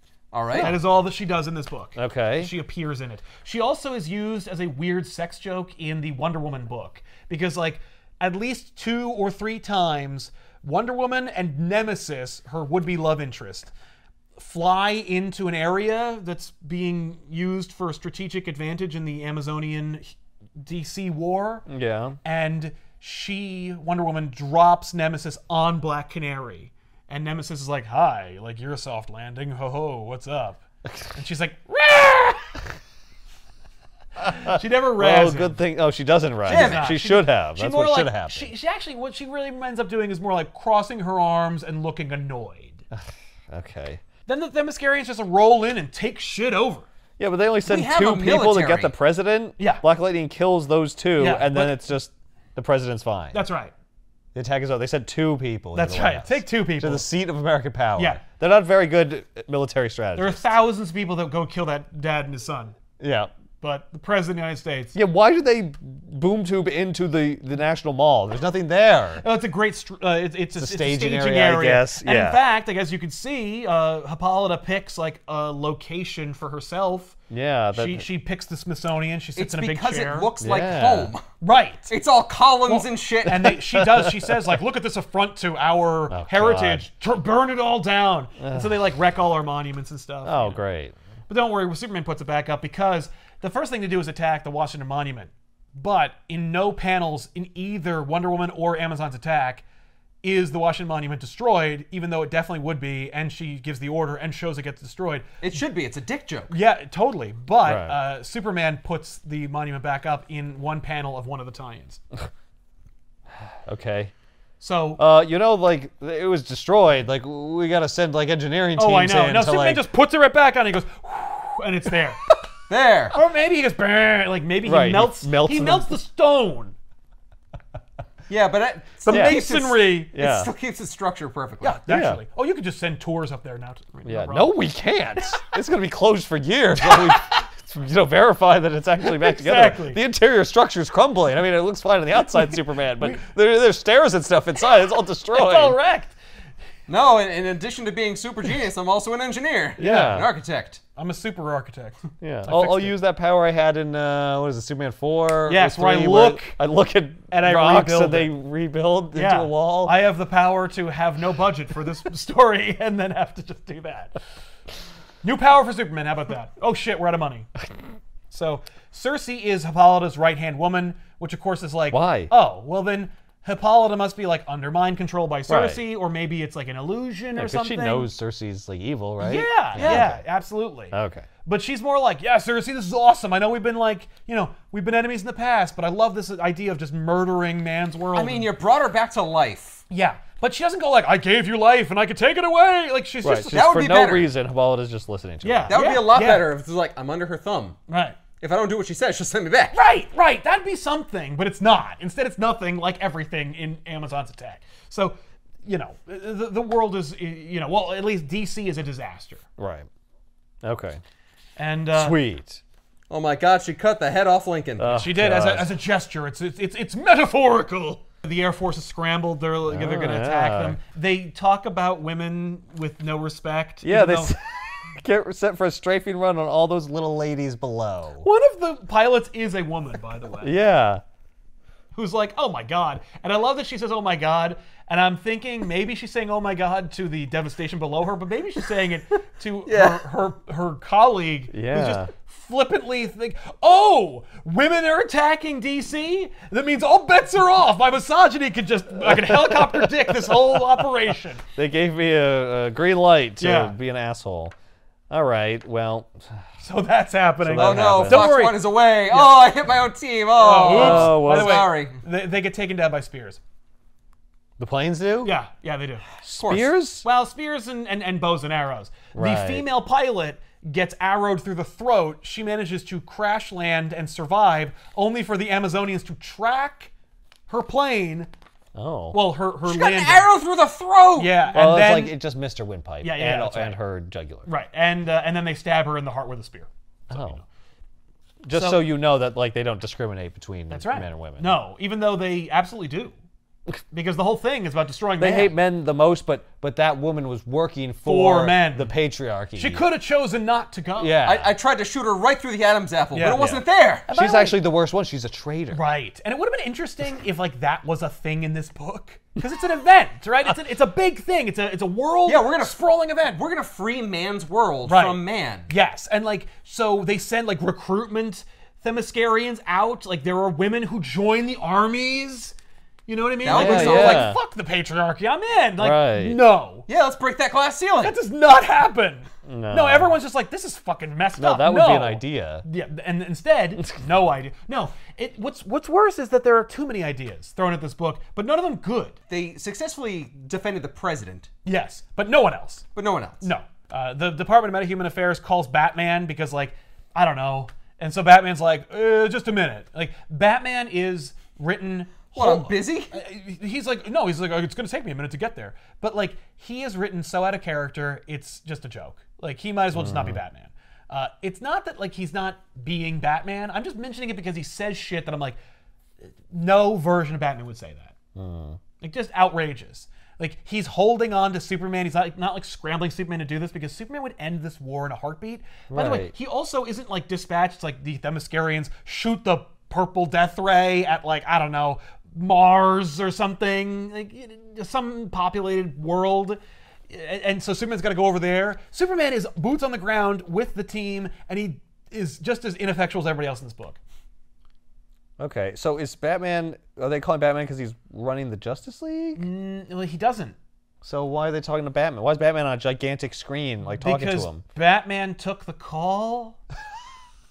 All right. That is all that she does in this book. Okay. She appears in it. She also is used as a weird sex joke in the Wonder Woman book because, like, at least two or three times, Wonder Woman and Nemesis, her would be love interest, fly into an area that's being used for strategic advantage in the Amazonian DC war yeah. and she Wonder Woman drops Nemesis on Black Canary, and Nemesis is like, "Hi, like you're a soft landing, ho ho, what's up?" And she's like, "Rah!" she never Oh, razz him. good thing. Oh, she doesn't rise. She does not. She, should have. She That's more what should like- have happened. She, she actually, what she really ends up doing is more like crossing her arms and looking annoyed. okay. then the Themyscarians just roll in and take shit over. Yeah, but they only send have two a people to get military. the president. Yeah. Black Lightning kills those two, Yeah, and then but- it's just the president's fine. That's right. the attack is over. They sent two people. into That's the White right. House. Take two people. to the seat of American power. Yeah. They're not very good at military there are strategists. thousands of people that go kill that dad and his son, Yeah. but the president of the United States Yeah, why did they boom tube into the, the National Mall? There's nothing there. Oh, it's a great. Str- uh, it's, it's, a, it's a staging staging area, area. I guess, And yeah. in fact, like as you can see, uh, Hippolyta picks like a location for herself. Yeah, that, she she picks the Smithsonian. She sits it's in a big because chair. it looks like Yeah. home. right. It's all columns and shit. And they, she does. She says, like, look at this affront to our Oh, heritage. Tur- burn it all down. And so they like wreck all our monuments and stuff. oh, great. But don't worry, Superman puts it back up because the first thing to do is attack the Washington Monument. But in no panels in either Wonder Woman or Amazon's attack is the Washington Monument destroyed, even though it definitely would be, and she gives the order and shows it gets destroyed. it should be. It's a dick joke. Yeah, totally. But Right. uh, Superman puts the monument back up in one panel of one of the tie ins. Okay. So. Uh, you know, like it was destroyed. Like we gotta send like engineering teams Oh, I know. in No, to Superman like. just puts it right back on. And he goes, and it's there. There. or maybe he goes, "Brr," like maybe Right, he he melts. melts he the- melts the stone. Yeah, but it The still keeps its- masonry. It yeah. still keeps its structure perfectly. Naturally. Oh, you could just send tours up there now. To, yeah. No, problem. we can't. it's gonna be closed for years. while we, you know, verify that it's actually back together. Exactly. The interior structure's crumbling. I mean, it looks fine on the outside, Superman, but there, there's stairs and stuff inside. It's all destroyed. It's all wrecked. No, in, in addition to being super genius, I'm also an engineer. Yeah. An architect. I'm a super architect. Yeah, I'll, fixed I'll it. use that power I had in uh, what is it, Superman four? Yes, or where I 3, look I look at and I rocks rebuild and they it. rebuild into a wall. I have the power to have no budget for this story and then have to just do that. New power for Superman. How about that? Oh shit, we're out of money. So Cersei is Hippolyta's right hand woman, which of course is like Why? Oh, well then Hippolyta must be like under mind control by Cersei, or maybe it's like an illusion or 'Cause something. she knows Cersei's like evil, right? Yeah, yeah, absolutely. Okay. But she's more like, yeah, Cersei, this is awesome. I know we've been like, you know, we've been enemies in the past, but I love this idea of just murdering man's world. I mean, you brought her back to life. Yeah, but she doesn't go like, "I gave you life and I could take it away." Like she's Right. just Just That would for be no better. reason, Hippolyta's just listening to yeah. her. That would yeah, be a lot yeah. better if it's like, I'm under her thumb. Right, If I don't do what she says, she'll send me back. right, right. That'd be something, but it's not. Instead, it's nothing like everything in Amazon's attack. So, you know, the, the world is, you know, well, at least DC is a disaster. Right. Okay. And uh, Sweet. Oh my god, she cut the head off Lincoln. she did as a, as a gesture. It's it's it's, it's metaphorical. Oh, The Air Force is scrambled. They're they're going to attack yeah. them. They talk about women with no respect. Yeah, even they though- s- get set for a strafing run on all those little ladies below. One of the pilots is a woman, by the way. Yeah. who's like, "Oh my god," and I love that she says, "Oh my god," and I'm thinking maybe she's saying "Oh my god" to the devastation below her, but maybe she's saying it to her, her her colleague who's Yeah. just flippantly think, "Oh, women are attacking DC. That means all bets are off. My misogyny could just I could helicopter dick this whole operation." They gave me a, a green light to Yeah. be an asshole. All right. Well, So that's happening. So oh no, happened. Don't Fox worry. One is away. Oh, I hit my own team. Oh, Oh, well. By the way, Sorry. They, they get taken down by spears. the planes do? Yeah, yeah, they do. of course. Spears? Well, spears and, and, and bows and arrows. Right. The female pilot gets arrowed through the throat. She manages to crash land and survive, only for the Amazonians to track her plane. Oh. Well, her her Got an landing. arrow through the throat. Yeah, Well, and it's then like it just missed her windpipe Yeah, yeah, and, that's right. and her jugular. right, and uh, and then they stab her in the heart with a spear. Oh. Just so, So- you know that like they don't discriminate between That's right. men and women. No, even though they absolutely do, because the whole thing is about destroying. They man. hate men the most, but but that woman was working for, For men. the patriarchy. She could have chosen not to go. Yeah. I, I tried to shoot her right through the Adam's apple, Yeah. but it wasn't there. She's actually the worst one. She's a traitor. Right. And it would have been interesting if like that was a thing in this book. Because it's an event, right? It's, an, it's a big thing. It's a it's a world. Yeah, we're gonna sprawling event. We're gonna free man's world Right. from man. Yes, and like so they send like recruitment Themiscarians out. Like there are women who join the armies. You know what I mean? That Like, would it's be all yeah. like fuck the patriarchy. I'm in. Like Right. no, Yeah, let's break that glass ceiling. that does not happen. No. everyone's just like this is fucking messed No, up. Oh, that would be an No. idea. Yeah, and instead, no idea. No, it, what's what's worse is that there are too many ideas thrown at this book, but none of them good. they successfully defended the president, Yes, but no one else. but no one else. No. Uh, the Department of Metahuman Affairs calls Batman because, like, I don't know. And so Batman's like, uh, just a minute. Like, Batman is written. What, I'm whole- busy? Uh, He's like, no, he's like, it's going to take me a minute to get there. But, like, he is written so out of character, it's just a joke. Like, he might as well just not Mm. be Batman. Uh, it's not that, like, he's not being Batman. I'm just mentioning it because he says shit that I'm like, no version of Batman would say that. Like just outrageous. Like he's holding on to Superman. He's not like, not like scrambling Superman to do this because Superman would end this war in a heartbeat. By the way, Right. he also isn't like dispatched like the Themyscarians shoot the purple death ray at like I don't know Mars or something like you know, some populated world. And and so Superman's got to go over there. Superman is boots on the ground with the team, and he is just as ineffectual as everybody else in this book. Okay, so is Batman? Are they calling Batman because he's running the Justice League? Mm, Well, he doesn't So why are they talking to Batman? Why is Batman on a gigantic screen, like talking because to him? Batman took the call.